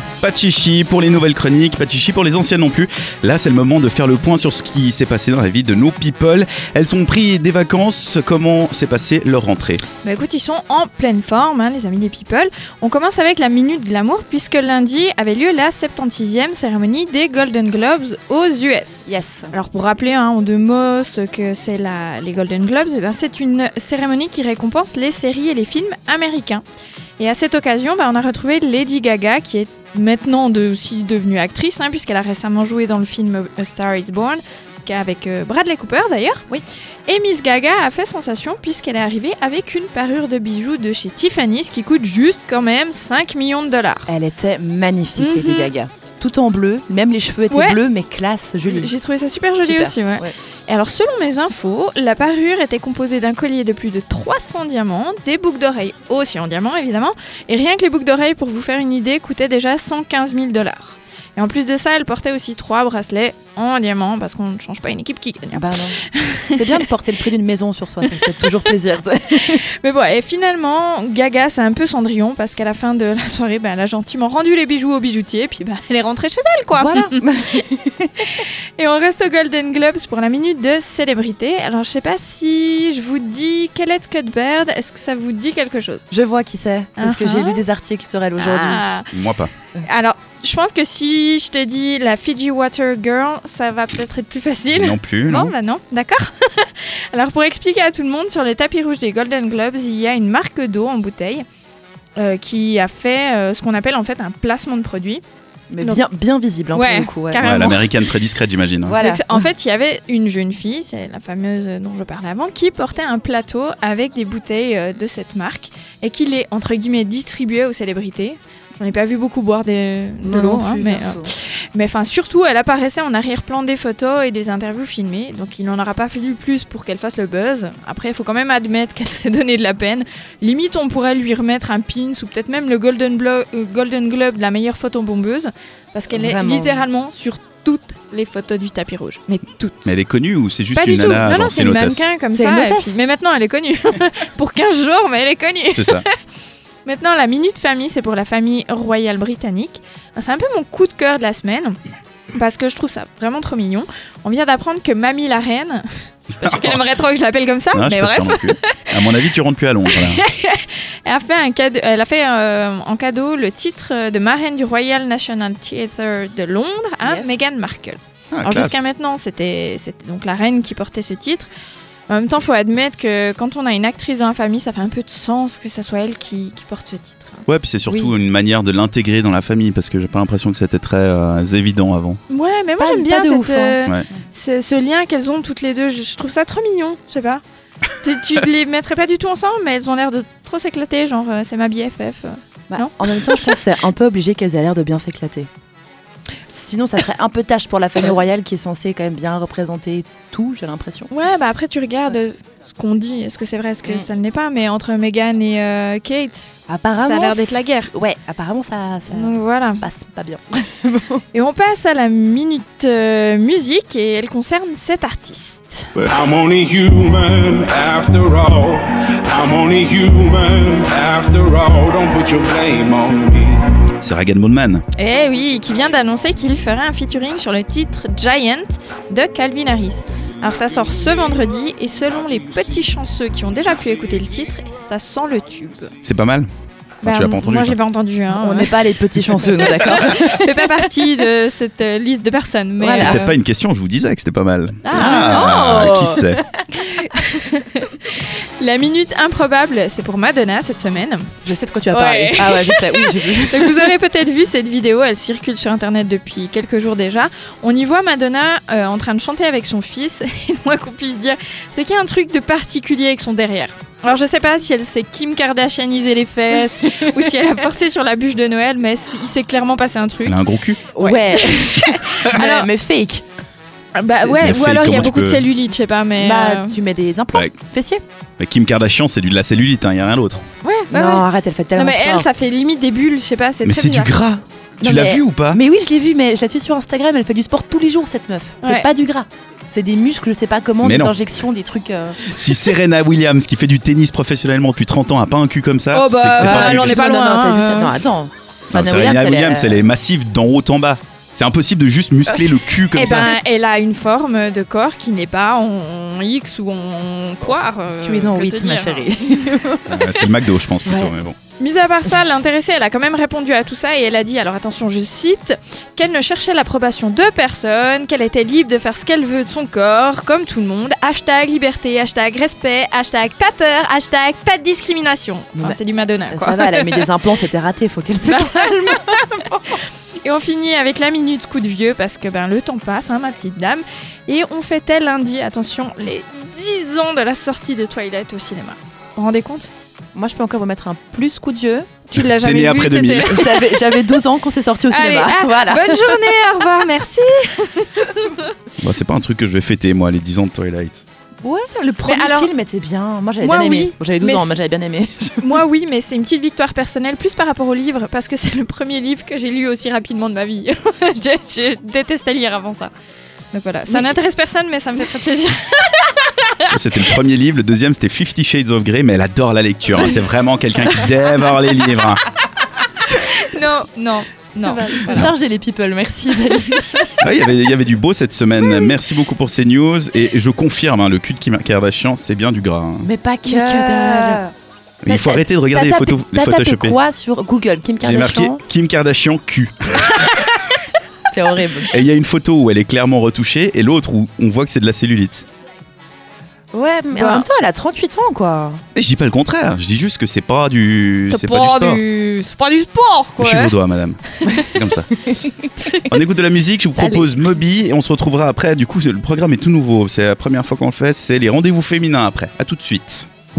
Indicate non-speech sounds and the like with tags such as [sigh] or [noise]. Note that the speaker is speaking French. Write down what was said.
Pas de chichi pour les nouvelles chroniques, pas de chichi pour les anciennes non plus. Là, c'est le moment de faire le point sur ce qui s'est passé dans la vie de nos people. Elles ont pris des vacances. Comment s'est passée leur rentrée Bah écoute, ils sont en pleine forme, hein, les amis des People. On commence avec la Minute Glamour, puisque lundi avait lieu la 76e cérémonie des Golden Globes aux US. Yes. Alors pour rappeler hein, en deux mots ce que c'est la, les Golden Globes, eh ben, c'est une cérémonie qui récompense les séries et les films américains. Et à cette occasion, bah, on a retrouvé Lady Gaga, qui est maintenant de- aussi devenue actrice, hein, puisqu'elle a récemment joué dans le film A Star is Born, qui est avec euh, Bradley Cooper d'ailleurs. Oui. Et Miss Gaga a fait sensation puisqu'elle est arrivée avec une parure de bijoux de chez Tiffany's qui coûte juste quand même 5 millions de dollars. Elle était magnifique, Mhm. Lady Gaga. Tout en bleu, même les cheveux étaient Ouais. bleus, mais classe, J'ai jolie. j'ai trouvé ça super joli Super, aussi. Ouais. ouais. Et alors selon mes infos, la parure était composée d'un collier de plus de 300 diamants, des boucles d'oreilles aussi en diamants évidemment, et rien que les boucles d'oreilles pour vous faire une idée coûtaient déjà 115 000 dollars. Et en plus de ça, elle portait aussi trois bracelets en diamant parce qu'on ne change pas une équipe qui gagne. [laughs] Bah non. C'est bien de porter le prix d'une maison sur soi, ça fait toujours plaisir. Mais bon, et finalement, Gaga, c'est un peu Cendrillon parce qu'à la fin de la soirée, ben, elle a gentiment rendu les bijoux au bijoutier et puis ben, elle est rentrée chez elle, quoi. [laughs] Voilà. Et on reste aux Golden Globes pour la minute de célébrité. Alors, je sais pas si je vous dis Kellette Cuthbert, est-ce que ça vous dit quelque chose Je vois qui c'est, parce que Uh-huh. j'ai lu des articles sur elle aujourd'hui. Ah. Moi pas. Alors, je pense que si je te dis la Fiji Water Girl, ça va peut-être être plus facile. Non plus, Non, non bah non, d'accord. [laughs] Alors pour expliquer à tout le monde, sur le tapis rouge des Golden Globes, il y a une marque d'eau en bouteille euh, qui a fait euh, ce qu'on appelle en fait un placement de produit. Mais Donc- bien, bien visible, hein, Ouais, pour le coup. ouais. carrément. Ouais, L'américaine très discrète, j'imagine. hein. Voilà. Donc, en fait, il y avait une jeune fille, c'est la fameuse dont je parlais avant, qui portait un plateau avec des bouteilles euh, de cette marque et qui les, entre guillemets, distribuait aux célébrités. J'en ai pas vu beaucoup boire des, de Non, l'eau, non, hein, plus, mais euh, perso. Mais enfin, surtout, elle apparaissait en arrière-plan des photos et des interviews filmées, donc il n'en aura pas fallu plus pour qu'elle fasse le buzz. Après, il faut quand même admettre [laughs] qu'elle s'est donné de la peine. Limite, on pourrait lui remettre un pins ou peut-être même le Golden, Blo- euh, Golden Globe de la meilleure photo bombeuse, parce qu'elle est Vraiment. littéralement sur toutes les photos du tapis rouge. Mais toutes. Mais elle est connue ou c'est juste pas une du tout. nana non, non, genre, c'est une hôtesse mannequin comme C'est ça. une et hôtesse. puis- Mais maintenant, elle est connue. [laughs] pour 15 jours, mais elle est connue. C'est [laughs] ça. Maintenant, la minute famille, c'est pour la famille royale britannique. Ben, C'est un peu mon coup de cœur de la semaine. Parce que je trouve ça vraiment trop mignon. On vient d'apprendre que Mamie la Reine, [laughs] je suis pas sûre [laughs] qu'elle aimerait trop que je l'appelle comme ça, Oh. Non, je suis mais pas bref, sûr non plus. À mon avis, tu rentres plus à Londres. là. [laughs] elle a fait, un cadeau, elle a fait euh, en cadeau le titre de marraine du Royal National Theatre de Londres à Yes. Meghan Markle. Ah, Alors classe. jusqu'à maintenant, c'était c'était donc la reine qui portait ce titre. En même temps, faut admettre que quand on a une actrice dans la famille, ça fait un peu de sens que ça soit elle qui, qui porte ce titre. Ouais, puis c'est surtout une manière de l'intégrer dans la famille parce que j'ai pas l'impression que c'était très euh, évident avant. Ouais, mais moi Pas- j'aime pas bien de cette, ouf, hein. euh, Ouais. ce, ce lien qu'elles ont toutes les deux. Je, je trouve ça trop mignon, je sais pas. tu, tu les mettrais pas du tout ensemble, mais elles ont l'air de trop s'éclater. Genre, euh, c'est ma BFF. euh. Bah, Non en même temps, je pense que c'est un peu obligé qu'elles aient l'air de bien s'éclater. Sinon, ça ferait un peu tâche pour la famille royale qui est censée quand même bien représenter tout, j'ai l'impression. Ouais, bah après tu regardes euh, ce qu'on dit. Est-ce que c'est vrai, est-ce que Mm. ça ne l'est pas Mais entre Meghan et euh, Kate, Apparemment. ça a l'air d'être la guerre. Ouais, apparemment, ça, ça Donc voilà. passe pas bien. Et on passe à la minute euh, musique et elle concerne cet artiste. But I'm only human after all. I'm only human after all. Don't put your blame on me. C'est Ragan Bondman. Eh oui, qui vient d'annoncer qu'il ferait un featuring sur le titre Giant de Calvin Harris. Alors ça sort ce vendredi et selon les petits chanceux qui ont déjà pu écouter le titre, ça sent le tube. Bah, C'est pas mal. Ah, tu l'as pas entendu, moi ça. j'ai pas entendu, hein. On n'est pas les petits chanceux, nous, d'accord [laughs] je fais pas partie de cette euh, liste de personnes. Mais Voilà. C'était euh, Ah, peut-être pas une question, je vous disais que c'était pas mal. Ah. qui sait la minute improbable, c'est pour Madonna cette semaine. Je sais de quoi tu as Ouais. parlé. Ah ouais, je sais, oui, [laughs] j'ai vu. Donc, vous aurez peut-être vu cette vidéo, elle circule sur internet depuis quelques jours déjà. On y voit Madonna euh, en train de chanter avec son fils. [laughs] Et moi qu'on puisse dire, c'est qu'il y a un truc de particulier avec son derrière. Alors je sais pas si elle s'est Kim Kardashianiser les [laughs] fesses ou si elle a forcé sur la bûche de Noël, mais c- il s'est clairement passé un truc. Elle a un gros cul. Ouais. [laughs] mais, Alors- mais fake. Ah, Bah ouais, Mais ou alors il y comment a tu beaucoup de peux- cellulite, je sais pas, mais. Bah, euh, tu mets des implants Ouais. fessiers. Mais Kim Kardashian, c'est du de la cellulite, hein, y a rien d'autre. Ouais, ouais, non, ouais. arrête, elle fait Non, tellement mais de elle, sport. ça fait limite des bulles, je sais pas, c'est Mais très c'est du bizarre. gras. Non, Tu l'as mais- vu ou pas Mais oui, je l'ai vu, mais je la suis sur Instagram, elle fait du sport tous les jours, cette meuf. C'est Ouais. pas du gras. C'est des muscles, je sais pas comment, Mais des non. injections, des trucs. euh, Si Serena Williams, qui fait du tennis professionnellement depuis 30 ans, a pas un cul comme ça, Oh bah, c'est que c'est bah, pas elle en est juste. pas non, loin, Non, non, t'as hein. vu ça Non, attends. Non, Serena Serena Williams, elle est- Williams, elle est massive d'en haut en bas. C'est impossible de juste muscler le cul comme Eh ça. ben, elle a une forme de corps qui n'est pas en X ou en poire. euh, Tu es en que te 8, ma dire. chérie. Euh, C'est le McDo, je pense plutôt. Ouais. Mais bon. Mis à part ça, l'intéressée, elle a quand même répondu à tout ça et elle a dit, alors attention, je cite, qu'elle ne cherchait l'approbation de personne, qu'elle était libre de faire ce qu'elle veut de son corps, comme tout le monde. Hashtag liberté, hashtag respect, hashtag pas peur, hashtag pas de discrimination. Enfin, Bah, c'est du Madonna, [laughs] quoi. Ça va, elle a mis des implants, c'était raté, faut qu'elle se Bah, calme. Et on finit avec la minute coup de vieux parce que ben, le temps passe, hein, ma petite dame. Et on fêtait lundi, attention, les 10 ans de la sortie de Twilight au cinéma. Vous vous rendez compte Moi, je peux encore vous mettre un plus coup de vieux. [laughs] Tu l'as T'es jamais né vu après t'étais- 2000. J'avais j'avais 12 ans quand c'est sorti au Allez, cinéma. ah, voilà. Bonne journée, au revoir, merci. Bah, c'est pas un truc que je vais fêter, moi, les 10 ans de Twilight. Ouais, le premier alors- film était bien. Moi, j'avais Moi, bien aimé. oui. Bon, J'avais 12 Mais ans, c'est- mais j'avais bien [laughs] aimé. Moi oui, mais c'est une petite victoire personnelle, plus par rapport au livre, parce que c'est le premier livre que j'ai lu aussi rapidement de ma vie. [laughs] je, je détestais lire avant ça. Donc voilà, ça Mais- n'intéresse personne, mais ça me fait très plaisir. Ça, C'était le premier livre. Le deuxième, c'était Fifty Shades of Grey, mais elle adore la lecture. hein. C'est vraiment quelqu'un qui dévore les livres. hein. non, non, non. Chargez les people, [laughs] merci. Ah, Il y avait- il y avait du beau cette semaine. Merci beaucoup pour ces news. Et je confirme, hein, le cul de Kim Kardashian, c'est bien du gras. hein. mais pas que. dalle. Il faut T'as- arrêter de T'as regarder les tapé- photos, les T'as tapé photoshopées. quoi sur Google Kim J'ai marqué Kardashian Kim Kardashian cul. C'est horrible. Et il y a une photo où elle est clairement retouchée et l'autre où on voit que c'est de la cellulite. Ouais, mais Bah. en même temps, elle a 38 ans, quoi. Et je dis pas le contraire, je dis juste que c'est pas du. C'est pas, du sport. du, c'est pas du sport, quoi. Je suis hein. vos doigts, madame. C'est comme [laughs] ça. on écoute de la musique, je vous propose Moby et on se retrouvera après. Du coup, c'est- le programme est tout nouveau. C'est la première fois qu'on le fait. C'est les rendez-vous féminins après. À tout de suite.